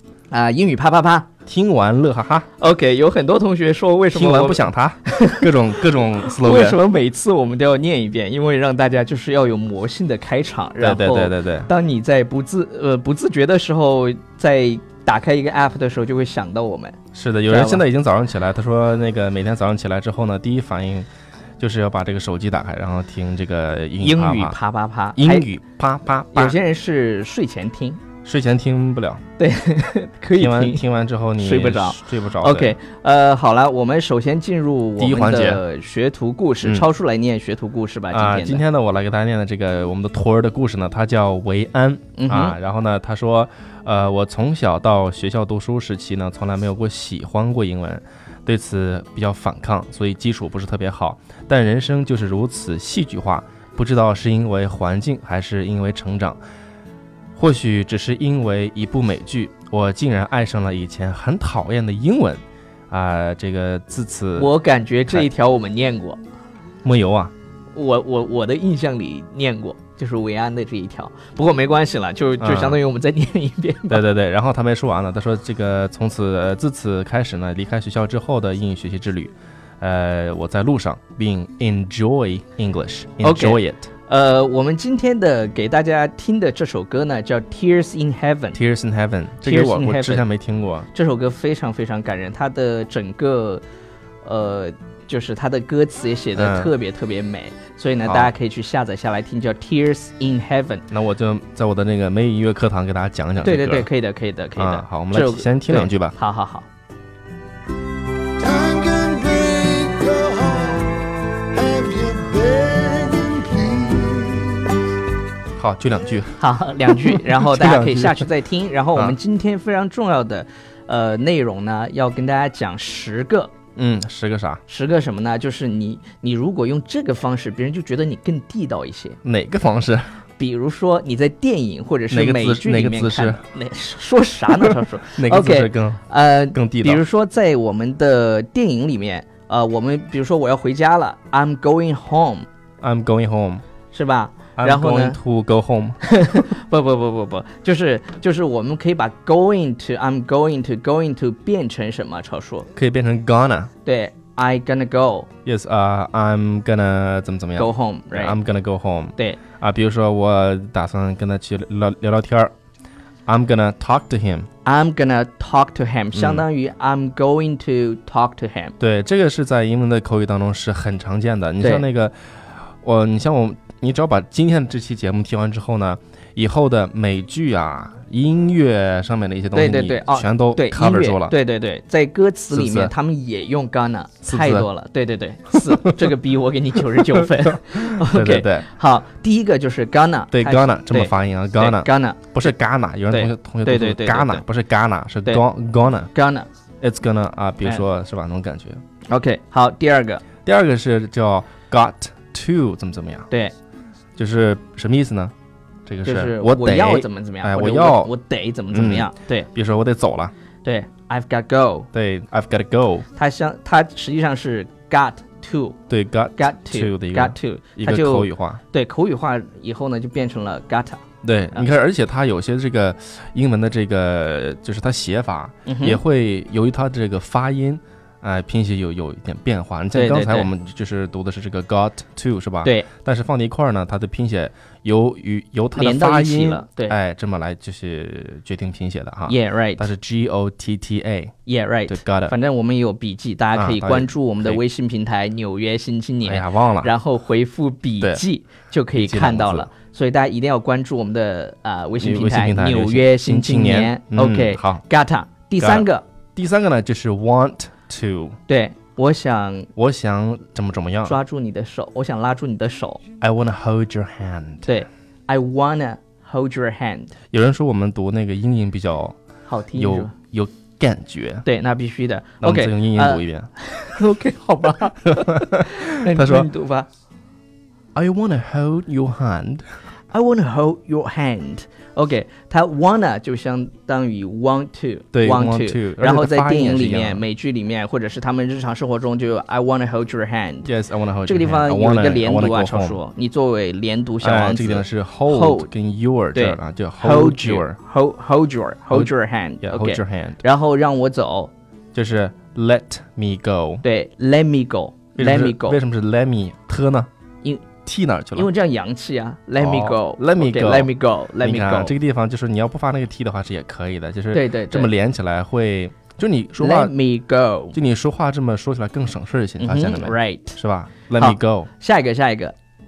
啊、英语啪啪啪。听完乐哈哈， OK，有很多同学说为什么听完我不想他， 各种各种 为什 slogan。么每次我们都要念一遍？因为让大家就是要有魔性的开场，然对后对对对对，当你在不自呃不自觉的时候，在打开一个 app 的时候，就会想到我们。是的，有知道人吧现在已经早上起来，他说那个每天早上起来之后呢，第一反应就是要把这个手机打开，然后听这个英英语语啪啪，啪啪啪，英语啪啪还啪。有些人是睡前听，睡前听不了，可以听完听完之后你睡不着，睡不着。 OK，呃，好了，我们首先进入第一我们环节的学徒故事，嗯超叔来念学徒故事吧。啊，今今天的，天呢，我来给大家念的这个我们的托儿的故事呢，它叫维安嗯哼啊。然后呢，他说，呃，我从小到学校读书时期呢，从来没有过喜欢过英文，对此比较反抗，所以基础不是特别好。但人生就是如此戏剧化，不知道是因为环境还是因为成长，或许只是因为一部美剧，我竟然爱上了以前很讨厌的英文。啊，这个自此我感觉这一条我们念过，没有啊，我我我的印象里念过，就是维安的这一条。不过没关系了，就就嗯相当于我们再念一遍吧。 对对对，然后他没说完了，他说这个从此、呃自此开始呢，离开学校之后的英语学习之旅，呃，我在路上并 enjoy OK English，enjoy it，Tears 呃，我们今天的给大家听的这首歌呢，叫《Tears in Heaven》。 in heaven，这个 Tears 我 in 我 Heaven 之前没听过，这首歌非常非常感人，它的整个，呃，就是它的歌词也写的嗯特别特别美，所以呢，好大家可以去下载下来听，叫《Tears in Heaven》。那我就在我的那个美语音乐课堂给大家讲讲这对个。对对，可以的，可以的，可以的。啊好我们这来首歌先听两句吧对好好好， Time can break your heart. Have you begging, please? 好，就两句。好 两句，然后这大两句家可以下去再听。然后我们啊今天非常重要的，呃，内容呢，要跟大家讲十个。嗯，十个啥？十个什么呢？就是你，你如果用这个方式，别人就觉得你更地道一些。哪个方式？比如说你在电影或者是哪个美姿剧哪里个面姿看势的，哪说啥呢？他说，哪个姿 OK 势更呃，更地比道？如说在我们的电影里面，呃，我们比如说我要回家了，I'm going home， I'm going home。是吧？ I'm 然后 going 呢 to go home。不不不不不，就是就是我们可以把 going to，I'm going to，going to 变成什么？超叔，可以变成 gonna。对，I gonna go，go Yes，啊、i m gonna 怎么怎么样 home，right？ I'm gonna go home。对啊，比如说我打算跟他去聊聊聊天儿，I'm gonna talk to him。 ，I'm gonna talk to him，相当于 I'm going to talk to him。对，这个是在英文的口语当中是很常见的。你对像那个，我，你像我，你只要把今天的这期节目听完之后呢，以后的美剧啊、音乐上面的一些东西，对对对哦你全都对音 cover 住乐，了。对对对，在歌词里是不面是他们也用 gonna，是不太是多了。对对对，四这个逼我给你九十九 分。对 OK，对对好，第一个就是 gonna，对它 Ghana 这么对发音啊对，Ghana gonna 不是 Ghana，有人对同学同学对都对说对对 Ghana 对不是 Ghana，是对 Gon- Gonna，it's gonna gonna。啊，比如哎说是吧，那种感觉。 OK，好，第二个，第二个是叫 got to 怎么怎么样。对，就是什么意思呢？这个就是我我得要怎么怎么样，哎或我者要嗯我得怎么怎么样。对比如说我得走了，对，I've got go，对，I've got to go，它相它实际上是 got to，got 对，got to，got to 的一 got 个 to，一它个就口语化。对口语化以后呢，就变成了 gotta。对，啊你看，而且它有些这个英文的这个就是它写法嗯哼也会由于它这个发音。哎，拼写有有一点变化。你像对对刚才对我们就是读的是这个 got to 是吧？。对但是放在一块儿呢，它的拼写由于由它的连到发一起音了对哎，这么来就是决定拼写的哈。 ，Yeah right，它是 g o t t a， Yeah, 对 right。 ，got it。反正我们也有笔记，大家可以啊大家关注我们的可以微信平台《纽约新青哎年》呀，忘了。然后回复“笔记”就可以笔记看到两个了。所以大家一定要关注我们的啊、呃微信平微信台平《台纽约新青年》嗯 OK，好。 ，Gata。第三个，第三个呢，就是 want to，对我想我想怎么怎么样抓住你的嗯手，我想拉住你的手。 ，I wanna hold your hand。对，I wanna hold your hand，有人说我们读那个英音比较好听是有吧？有感觉，对，那必须的。那我们再用英音读 OK，OK，一遍好吧。 那你他说那你读吧。呃，I wanna hold your hand。 I want to hold your hand。OK，它 wanna 就相当于 want to，对 want want to，然后而且它在发电音也影是一里样面、的美剧里面，或者是他们日常生活中就有 I want to hold your hand。 Yes, I want to hold. 这个地 your hand. I 方有一 wanna- I 个连 wanna 读啊， go 超 home 叔，你作为连读小哎王子，这个地方是 hold， hold 跟 your 这对儿了，啊就 hold your your，hold hold your hold Hold- your hand，OK，、 yeah hold your hand，然后让我走，就是 let me go。对，let me 为什 go，let 么是 me go，为什么是 let me 特呢？因 t 哪儿去了？因为这样洋气啊，let me 哦 go，let ，let me go let me go，let 你看啊 me 这个 go，地方就是你要不发那个 t 的话是也可以的，就是对对对这么连起来会，就你说话 let me go，就你说话这么说起来更省事儿一些，你嗯发哼现了没？ ，right，是吧？Let me 好 go，下一个下一个，